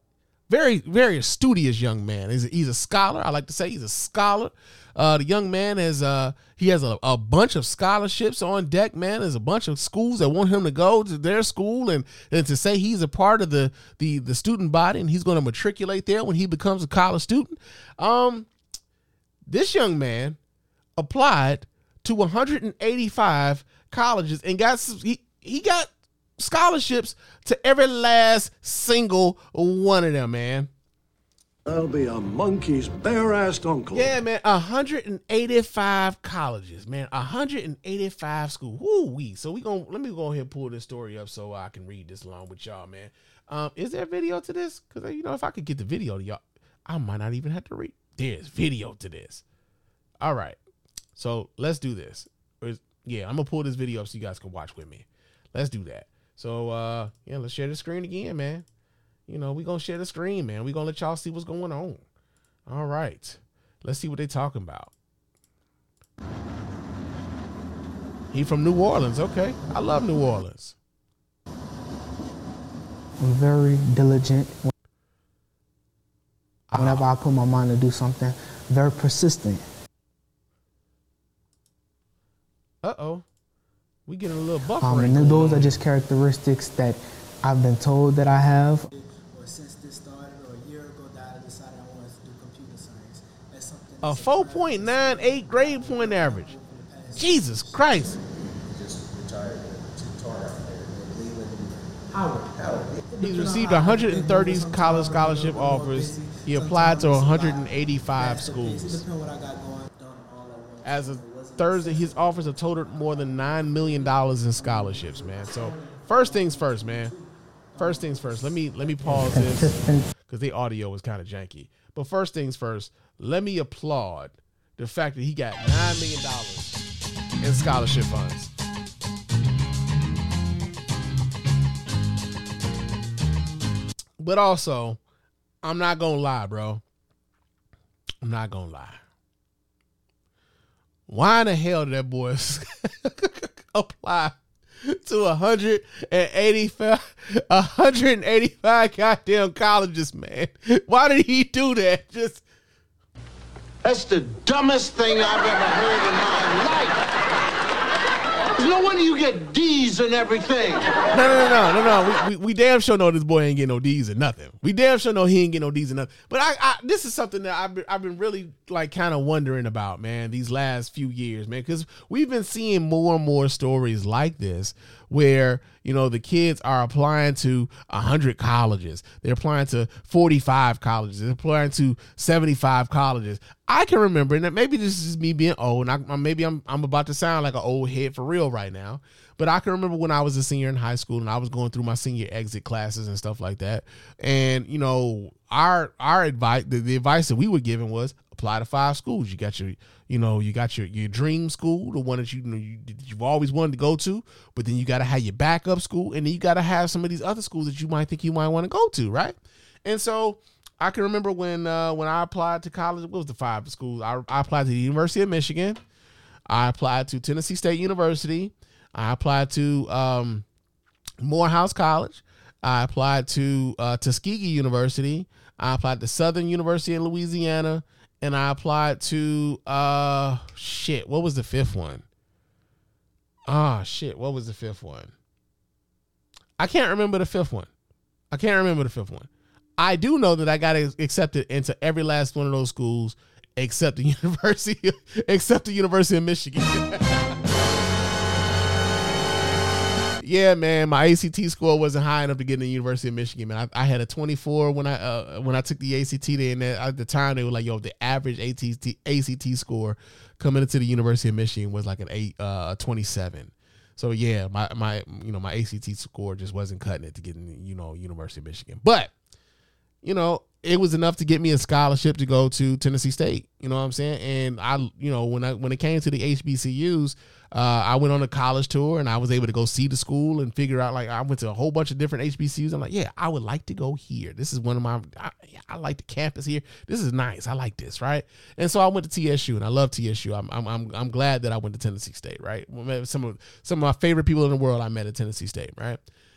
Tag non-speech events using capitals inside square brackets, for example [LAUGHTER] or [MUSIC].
very very studious young man. He's a, he's a scholar. I like to say he's a scholar. Uh the young man has uh he has a, a bunch of scholarships on deck man. There's a bunch of schools that want him to go to their school and and to say he's a part of the the the student body and he's going to matriculate there when he becomes a college student. Um this young man applied to 185 colleges and got he, he got scholarships to every last single one of them, man. I'll be a monkey's bare-assed uncle. Yeah, man, 185 colleges, man, 185 schools. Woo wee. So we going to let me go ahead and pull this story up so I can read this along with y'all, man. Um, is there video to this? Because you know, if I could get the video to y'all, I might not even have to read. There's video to this. All right, so let's do this. Is- Yeah, I'm gonna pull this video up so you guys can watch with me. Let's do that. So uh yeah, let's share the screen again, man. You know, we gonna share the screen, man. we gonna let y'all see what's going on. All right. Let's see what they talking about. He from New Orleans, okay. I love New Orleans. I'm very diligent. Whenever I put my mind to do something, very persistent. Uh oh. We getting a little buffering. Um, and going those are just characteristics that I've been told that I have. since this started or a year ago that I decided I wanted to do computer science. That's something a 4.98 grade point average. Jesus Christ. just retired two-tar He's received 130 college scholarship offers. He applied to 185 schools. As of Thursday, his offers have totaled more than $9 million in scholarships, man. So, first things first, man. first things first. Let me let me pause this because the audio was kind of janky. But first things first, let me applaud the fact that he got nine million dollars in scholarship funds. But also, I'm not gonna lie, bro. I'm not gonna lie. Why in the hell did that boy [LAUGHS] apply to 185, 185 goddamn colleges, man? Why did he do that? Just That's the dumbest thing I've ever heard in my life. No wonder you get D's and everything. no, no, no, no, no, no. We, we, we damn sure know this boy ain't getting no D's or nothing. We damn sure know he ain't getting no D's or nothing. But I, I this is something that I've been, I've been really like kind of wondering about, man, these last few years, man, because we've been seeing more and more stories like this where you know the kids are applying to 100 colleges. They're applying to 45 colleges. They're applying to 75 colleges. I can remember and maybe this is me being old and I, maybe I'm, I'm about to sound like an old head for real right now but i can remember when i was a senior in high school and i was going through my senior exit classes and stuff like that. And you know our our advice the, the advice that we were given was apply to five schools. You got your you know you got your your dream school the one that you, you know you, you've always wanted to go to but then you got to have your backup school and then you got to have some of these other schools that you might think you might want to go to right? And so i can remember when uh when i applied to college what was the five schools? I, I applied to the university of michigan. I applied to tennessee state university. I applied to um morehouse college. I applied to uh, tuskegee university. I applied to southern university in louisiana and I applied to uh shit. What was the fifth one? Ah shit. What was the fifth one? I can't remember the fifth one. I can't remember the fifth one. I do know that I got accepted into every last one of those schools except the [LAUGHS] university except the University of Michigan. [LAUGHS] yeah, man, my ACT score wasn't high enough to get in the University of Michigan. Man, I, I had a 24 when I uh, when I took the ACT. There, and at the time they were like, "Yo, the average ACT ACT score coming into the University of Michigan was like an eight uh 27." So yeah, my my you know my ACT score just wasn't cutting it to get in you know University of Michigan, but you know it was enough to get me a scholarship to go to Tennessee State. You know what I'm saying? And I, you know, when I when it came to the HBCUs, uh, I went on a college tour and I was able to go see the school and figure out. Like I went to a whole bunch of different HBCUs. I'm like, yeah, I would like to go here. This is one of my. I, I like the campus here. This is nice. I like this, right? And so I went to TSU and I love TSU. I'm I'm I'm, I'm glad that I went to Tennessee State, right? Some of some of my favorite people in the world I met at Tennessee State, right?